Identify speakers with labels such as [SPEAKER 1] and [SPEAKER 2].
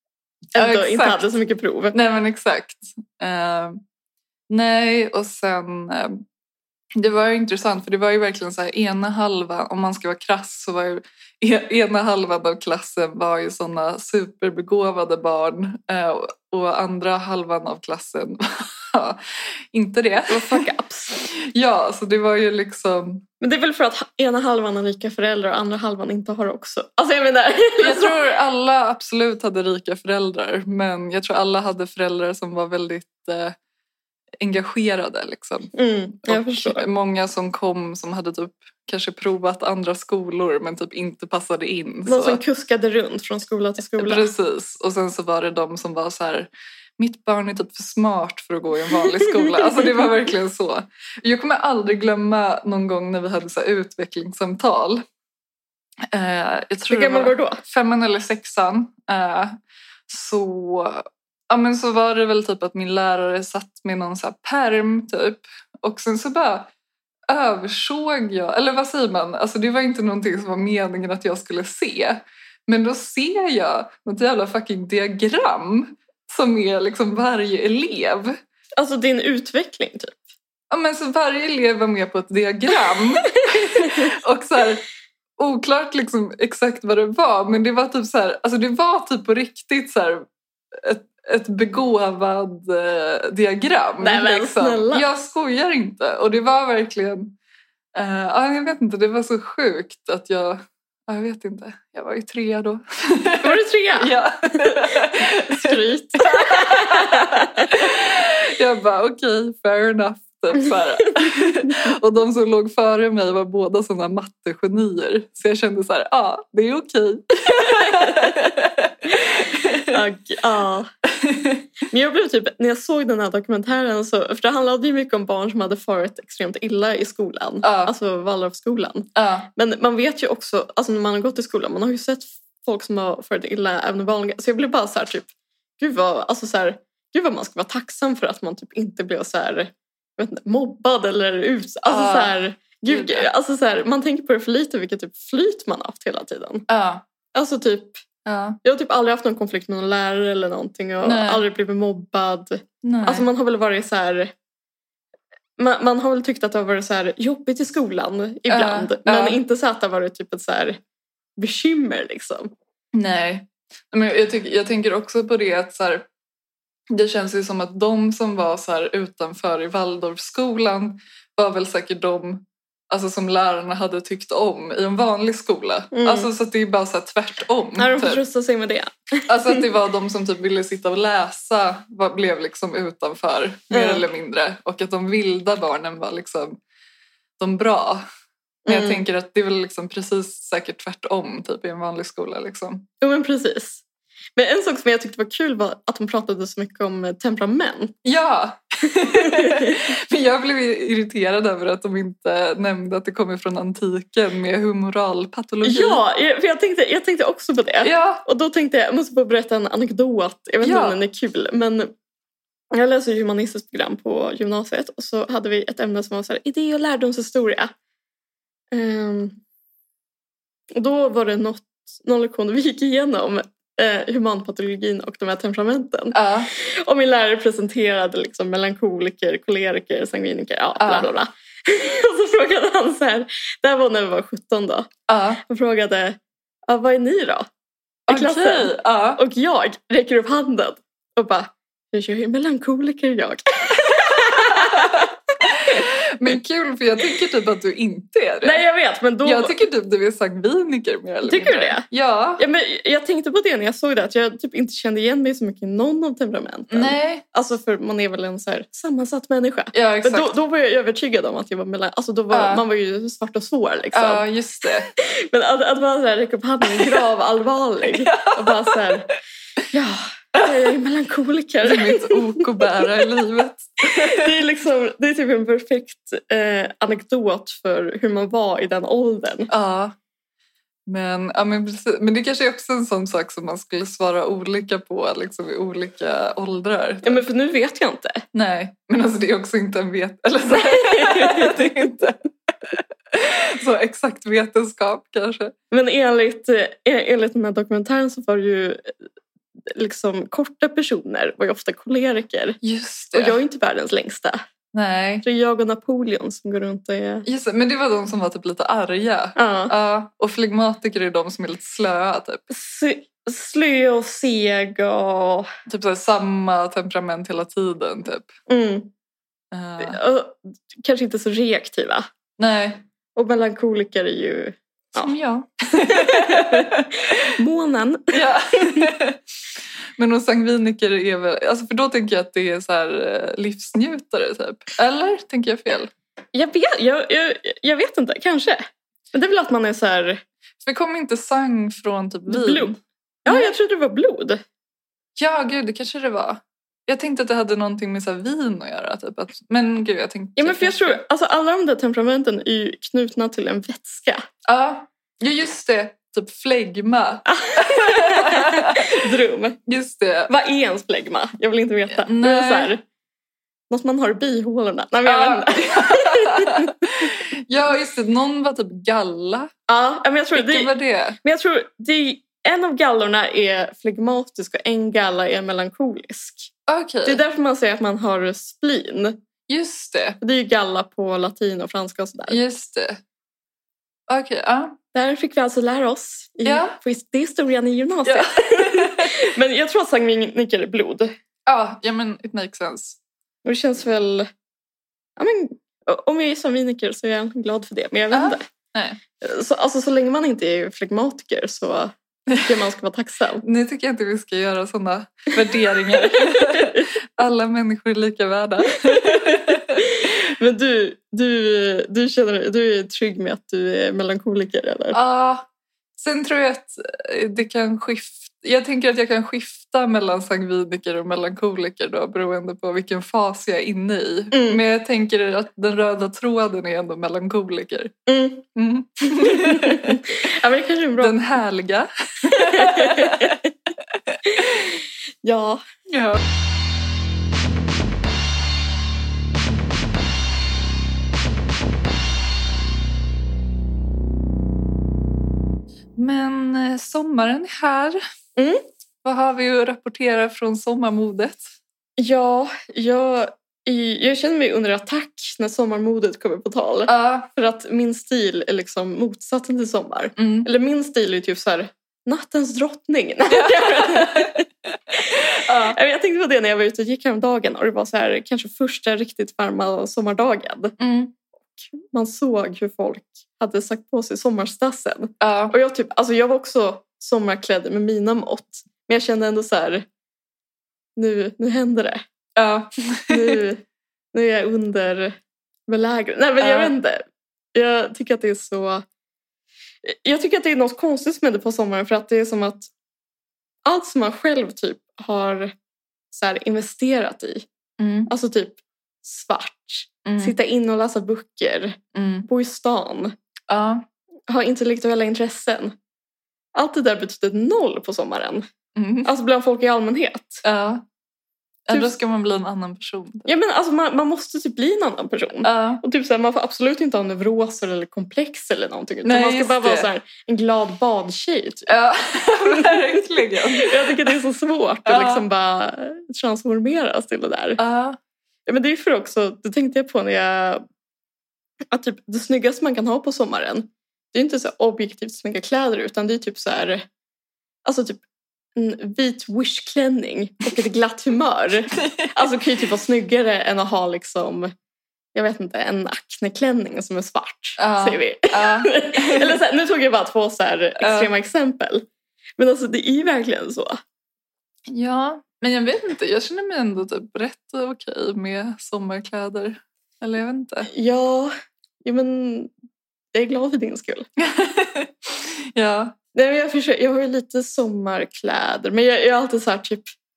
[SPEAKER 1] Ja,
[SPEAKER 2] ändå inte
[SPEAKER 1] exakt.
[SPEAKER 2] hade så mycket prov.
[SPEAKER 1] Nej men exakt. Eh, nej och sen eh, det var ju intressant för det var ju verkligen så här ena halvan, om man ska vara krass så var ju e- ena halvan av klassen var ju sådana superbegåvade barn eh, och- och andra halvan av klassen var inte det.
[SPEAKER 2] Det var fuck-ups.
[SPEAKER 1] Ja, så det var ju liksom...
[SPEAKER 2] Men det är väl för att ha- ena halvan har rika föräldrar och andra halvan inte har också. Alltså jag menar,
[SPEAKER 1] Jag tror alla absolut hade rika föräldrar men jag tror alla hade föräldrar som var väldigt eh, engagerade liksom.
[SPEAKER 2] mm, jag
[SPEAKER 1] Och
[SPEAKER 2] förstår.
[SPEAKER 1] många som kom som hade typ kanske provat andra skolor men typ inte passade in.
[SPEAKER 2] Någon
[SPEAKER 1] så.
[SPEAKER 2] som kuskade runt från skola till skola.
[SPEAKER 1] Precis. Och sen så var det de som var så här mitt barn är typ för smart för att gå i en vanlig skola. Alltså det var verkligen så. Jag kommer aldrig glömma någon gång när vi hade så här utvecklingssamtal. Eh, jag tror
[SPEAKER 2] Hur gammal
[SPEAKER 1] det
[SPEAKER 2] var
[SPEAKER 1] var
[SPEAKER 2] du då?
[SPEAKER 1] femman eller sexan. Eh, så, ja, men så var det väl typ att min lärare satt med någon så här perm typ. Och sen så bara översåg jag, eller vad säger man? Alltså det var inte någonting som var meningen att jag skulle se. Men då ser jag något jävla fucking diagram som är liksom varje elev.
[SPEAKER 2] Alltså din utveckling typ.
[SPEAKER 1] Ja, men så varje elev var med på ett diagram. och så här, oklart liksom exakt vad det var, men det var typ så här, alltså det var typ på riktigt så här, ett, ett begåvad eh, diagram. liksom.
[SPEAKER 2] Nej, men snälla.
[SPEAKER 1] Jag skojar inte. Och det var verkligen, eh, ja, jag vet inte, det var så sjukt att jag, ja, jag vet inte, jag var ju trea då.
[SPEAKER 2] Var du trea?
[SPEAKER 1] ja.
[SPEAKER 2] Skryt.
[SPEAKER 1] Jag bara okej, fair enough. Typ, så här. och de som låg före mig var båda sådana mattegenier. Så jag kände så här, ja ah, det är okej.
[SPEAKER 2] Ja, g- Ja. Men jag blev typ, när jag såg den här dokumentären, så, för det handlade ju mycket om barn som hade farit extremt illa i skolan,
[SPEAKER 1] Ja.
[SPEAKER 2] alltså Waldorfskolan.
[SPEAKER 1] Ja,
[SPEAKER 2] Men man vet ju också, alltså när man har gått i skolan, man har ju sett folk som har farit illa även i vanliga, så jag blev bara så här typ, gud vad, alltså så här, gud vad man ska vara tacksam för att man typ inte blev så här, jag vet inte, mobbad eller ut, alltså
[SPEAKER 1] Ja.
[SPEAKER 2] så här, gud,
[SPEAKER 1] Ah, Gud, ja.
[SPEAKER 2] alltså så här, man tänker på det för lite vilket typ flyt man har haft hela tiden.
[SPEAKER 1] ja,
[SPEAKER 2] Alltså typ
[SPEAKER 1] ja.
[SPEAKER 2] jag har typ aldrig haft någon konflikt med någon lärare eller någonting och
[SPEAKER 1] Nej.
[SPEAKER 2] aldrig blivit mobbad.
[SPEAKER 1] Nej.
[SPEAKER 2] Alltså man har väl varit så här... Man, man har väl tyckt att det har varit så här jobbigt i skolan ibland.
[SPEAKER 1] Ja,
[SPEAKER 2] men
[SPEAKER 1] ja.
[SPEAKER 2] inte så att det har varit typ ett så här bekymmer liksom.
[SPEAKER 1] Nej. Men jag, jag, tycker, jag tänker också på det att så här, det känns ju som att de som var så här utanför i Waldorfskolan var väl säkert de alltså, som lärarna hade tyckt om i en vanlig skola.
[SPEAKER 2] Mm.
[SPEAKER 1] Alltså, så att det är bara så här, tvärtom.
[SPEAKER 2] När de får
[SPEAKER 1] typ.
[SPEAKER 2] trösta sig med det.
[SPEAKER 1] Alltså att det var de som typ ville sitta och läsa var, blev liksom utanför mer
[SPEAKER 2] Mm.
[SPEAKER 1] eller mindre och att de vilda barnen var liksom de bra. Men jag
[SPEAKER 2] Mm.
[SPEAKER 1] tänker att det är väl liksom precis säkert tvärtom typ i en vanlig skola liksom.
[SPEAKER 2] Jo men precis. Men en sak som jag tyckte var kul var att de pratade så mycket om eh, temperament.
[SPEAKER 1] Ja! Men jag blev ju irriterad över att de inte nämnde att det kommer från antiken med humoralpatologi.
[SPEAKER 2] Ja, jag- för jag tänkte, jag tänkte också på det.
[SPEAKER 1] Ja!
[SPEAKER 2] Och då tänkte jag, jag måste bara berätta en anekdot. Jag vet inte
[SPEAKER 1] Ja.
[SPEAKER 2] om den är kul, men jag läser ju humanistiskt program på gymnasiet och så hade vi ett ämne som var så här, idé och lärdomshistoria. Ehm, och då var det något, någon lektion vi gick igenom eh, humanpatologin och de här temperamenten.
[SPEAKER 1] Ja.
[SPEAKER 2] Och min lärare presenterade liksom melankoliker, koleriker, sanguiniker, ja,
[SPEAKER 1] Ja.
[SPEAKER 2] bla bla bla. och så frågade han så här, det här var när vi var 17 då,
[SPEAKER 1] Ja.
[SPEAKER 2] han frågade, ja, vad är ni då? I klassen?
[SPEAKER 1] Okej. Ja.
[SPEAKER 2] Och jag räcker upp handen och bara, jag är melankoliker jag.
[SPEAKER 1] Men kul för jag tycker typ att du inte är det.
[SPEAKER 2] Nej jag vet men då...
[SPEAKER 1] Jag tycker typ du är sangviniker mer eller
[SPEAKER 2] Tycker du
[SPEAKER 1] mindre.
[SPEAKER 2] det?
[SPEAKER 1] Ja.
[SPEAKER 2] ja, men jag tänkte på det när jag såg det, att jag typ inte kände igen mig så mycket i någon av temperamenten.
[SPEAKER 1] Nej.
[SPEAKER 2] Alltså för man är väl en så här sammansatt människa.
[SPEAKER 1] Ja,
[SPEAKER 2] Men
[SPEAKER 1] exakt.
[SPEAKER 2] då, då var jag övertygad om att jag var mellan... Alltså då var,
[SPEAKER 1] Ja.
[SPEAKER 2] man var ju svart och svår liksom.
[SPEAKER 1] Ja, just det.
[SPEAKER 2] Men att, att man så här räcker upp handen grav allvarlig och bara så här, ja, jag är
[SPEAKER 1] Det
[SPEAKER 2] melankoliker.
[SPEAKER 1] är mitt ok att bära i livet.
[SPEAKER 2] Det är, liksom, det är typ en perfekt eh, anekdot för hur man var i den åldern.
[SPEAKER 1] Ja. Men, ja, men, precis. men det kanske är också en sån sak som man skulle svara olika på liksom, i olika åldrar.
[SPEAKER 2] Ja, men för nu vet jag inte.
[SPEAKER 1] Nej, men alltså det är också inte en vet... Eller så här, det är inte så exakt vetenskap kanske.
[SPEAKER 2] Men enligt, eh, enligt den här dokumentären så var det ju eh, liksom korta personer var ju ofta koleriker.
[SPEAKER 1] Just
[SPEAKER 2] Och jag är inte världens längsta.
[SPEAKER 1] Nej.
[SPEAKER 2] Det är jag och Napoleon som går runt och är...
[SPEAKER 1] Just det, men det var de som var typ lite arga.
[SPEAKER 2] Ja.
[SPEAKER 1] Ja, och flegmatiker är de som är lite slöa typ.
[SPEAKER 2] Sy- Slö och seg och...
[SPEAKER 1] Typ så här, samma temperament hela tiden typ. Eh,
[SPEAKER 2] Mm.
[SPEAKER 1] Ja.
[SPEAKER 2] och kanske inte så reaktiva.
[SPEAKER 1] nej,
[SPEAKER 2] Och melankoliker är ju
[SPEAKER 1] som jag.
[SPEAKER 2] månen.
[SPEAKER 1] Ja. Men hos sangviniker är väl... Alltså för då tänker jag att det är så här eh, livsnjutare typ. Eller? Tänker jag fel?
[SPEAKER 2] Jag vet, jag, jag, jag vet inte, kanske. Men det är väl att man är så här...
[SPEAKER 1] För kom inte sang från typ vin? Mm.
[SPEAKER 2] Blod. Ja, jag trodde det var blod.
[SPEAKER 1] Ja, gud, det kanske det var. Jag tänkte att det hade någonting med så här vin att göra. Typ. Att, men gud, jag tänkte...
[SPEAKER 2] Ja, men för jag tror, alltså alla de där temperamenten är ju knutna till en vätska.
[SPEAKER 1] Ja, ja just det. Typ flegma.
[SPEAKER 2] Drum.
[SPEAKER 1] Just det.
[SPEAKER 2] Vad är ens flegma? Jag vill inte veta.
[SPEAKER 1] Nej.
[SPEAKER 2] Det är så här, något man har i bihålorna. Nej, men jag vet inte.
[SPEAKER 1] ja, just det. Någon var typ galla.
[SPEAKER 2] Ja, men jag tror,
[SPEAKER 1] Vilken var
[SPEAKER 2] det,
[SPEAKER 1] det?
[SPEAKER 2] men jag tror det, en av gallorna är flegmatisk och en galla är melankolisk.
[SPEAKER 1] Okej,
[SPEAKER 2] Det är därför man säger att man har splin.
[SPEAKER 1] just det.
[SPEAKER 2] Det är ju galla på latin och franska och sådär.
[SPEAKER 1] Just det. Okej, ja.
[SPEAKER 2] Där fick vi alltså lära oss i,
[SPEAKER 1] Ja.
[SPEAKER 2] på his- det är historien i gymnasiet. men jag tror att sangviniker är blod.
[SPEAKER 1] Ja, ja men it makes sense.
[SPEAKER 2] Och det känns väl... Ja, men, om jag är sangviniker så är jag glad för det. Men jag vet
[SPEAKER 1] Ja.
[SPEAKER 2] inte.
[SPEAKER 1] Nej.
[SPEAKER 2] Så, alltså, så länge man inte är flegmatiker så tycker jag man ska vara tacksam.
[SPEAKER 1] Nu tycker jag inte vi ska göra sådana värderingar. Alla människor är lika värda.
[SPEAKER 2] Men du, du, du, känner, du är trygg med att du är melankoliker eller?
[SPEAKER 1] Ja, sen tror jag att eh, det kan skifta. Jag tänker att jag kan skifta mellan sangviniker och melankoliker då, beroende på vilken fas jag är inne i.
[SPEAKER 2] Mm.
[SPEAKER 1] Men jag tänker att den röda tråden är ändå melankoliker.
[SPEAKER 2] Mm.
[SPEAKER 1] Mm.
[SPEAKER 2] ja, men det kanske är bra.
[SPEAKER 1] Den härliga.
[SPEAKER 2] Ja.
[SPEAKER 1] Ja. Men eh, sommaren är här.
[SPEAKER 2] Mm.
[SPEAKER 1] Vad har vi att rapportera från sommarmodet?
[SPEAKER 2] Ja, jag, jag känner mig under attack när sommarmodet kommer på tal.
[SPEAKER 1] Ja.
[SPEAKER 2] För att min stil är liksom motsatsen till sommar.
[SPEAKER 1] Mm.
[SPEAKER 2] Eller min stil är ju typ så här, nattens drottning. Nej,
[SPEAKER 1] Ja.
[SPEAKER 2] men jag tänkte på det när jag var ute och gick häromdagen och det var så här, kanske första riktigt varma sommardagen.
[SPEAKER 1] Mm.
[SPEAKER 2] Man såg hur folk hade sagt på sig sommarstassen.
[SPEAKER 1] Ja.
[SPEAKER 2] Och jag, typ, alltså jag var också sommarklädd med mina mått. Men jag kände ändå så här, nu, nu händer det.
[SPEAKER 1] Ja.
[SPEAKER 2] Nu, nu är jag under belägrad. Nej men jag
[SPEAKER 1] Ja.
[SPEAKER 2] vet inte. Jag tycker att det är så... Jag tycker att det är något konstigt som händer på sommaren för att det är som att allt som man själv typ har så här investerat i,
[SPEAKER 1] Mm.
[SPEAKER 2] alltså typ svart,
[SPEAKER 1] Mm.
[SPEAKER 2] sitta in och läsa böcker,
[SPEAKER 1] Mm.
[SPEAKER 2] bo i stan,
[SPEAKER 1] Ja.
[SPEAKER 2] ha intellektuella intressen. Allt det där betyder noll på sommaren.
[SPEAKER 1] Mm.
[SPEAKER 2] Alltså bland folk i allmänhet.
[SPEAKER 1] Ja. Ja,
[SPEAKER 2] Typ-
[SPEAKER 1] Då ska man bli en annan person.
[SPEAKER 2] Ja, men alltså man, man måste typ bli en annan person.
[SPEAKER 1] Ja.
[SPEAKER 2] Och typ såhär, man får absolut inte ha neuroser eller komplex eller någonting. Utan
[SPEAKER 1] Nej,
[SPEAKER 2] man ska
[SPEAKER 1] just
[SPEAKER 2] bara vara
[SPEAKER 1] det.
[SPEAKER 2] såhär, en glad badtjej. Typ.
[SPEAKER 1] Ja, verkligen.
[SPEAKER 2] Jag tycker det är så svårt
[SPEAKER 1] Ja.
[SPEAKER 2] att liksom bara transformeras till det där.
[SPEAKER 1] Ja.
[SPEAKER 2] Ja, men det är för också, det tänkte jag på när jag... Att typ, det snyggaste man kan ha på sommaren, det är inte så här objektivt snygga kläder utan det är typ så här, alltså typ en vit wishklänning och ett glatt humör. Alltså kan ju typ vara snyggare än att ha liksom, jag vet inte, en akneklänning som är svart.
[SPEAKER 1] Ja.
[SPEAKER 2] Säger vi.
[SPEAKER 1] Ja.
[SPEAKER 2] Eller så här, nu tog jag bara två så här extrema exempel. Men alltså det är ju verkligen så.
[SPEAKER 1] Ja, men jag vet inte. Jag känner mig ändå typ rätt okej med sommarkläder. Eller jag vet inte.
[SPEAKER 2] Ja, ja men jag är glad för din skull.
[SPEAKER 1] ja.
[SPEAKER 2] Nej, men jag, försöker, jag har ju lite sommarkläder, men jag, jag är alltid så här typ...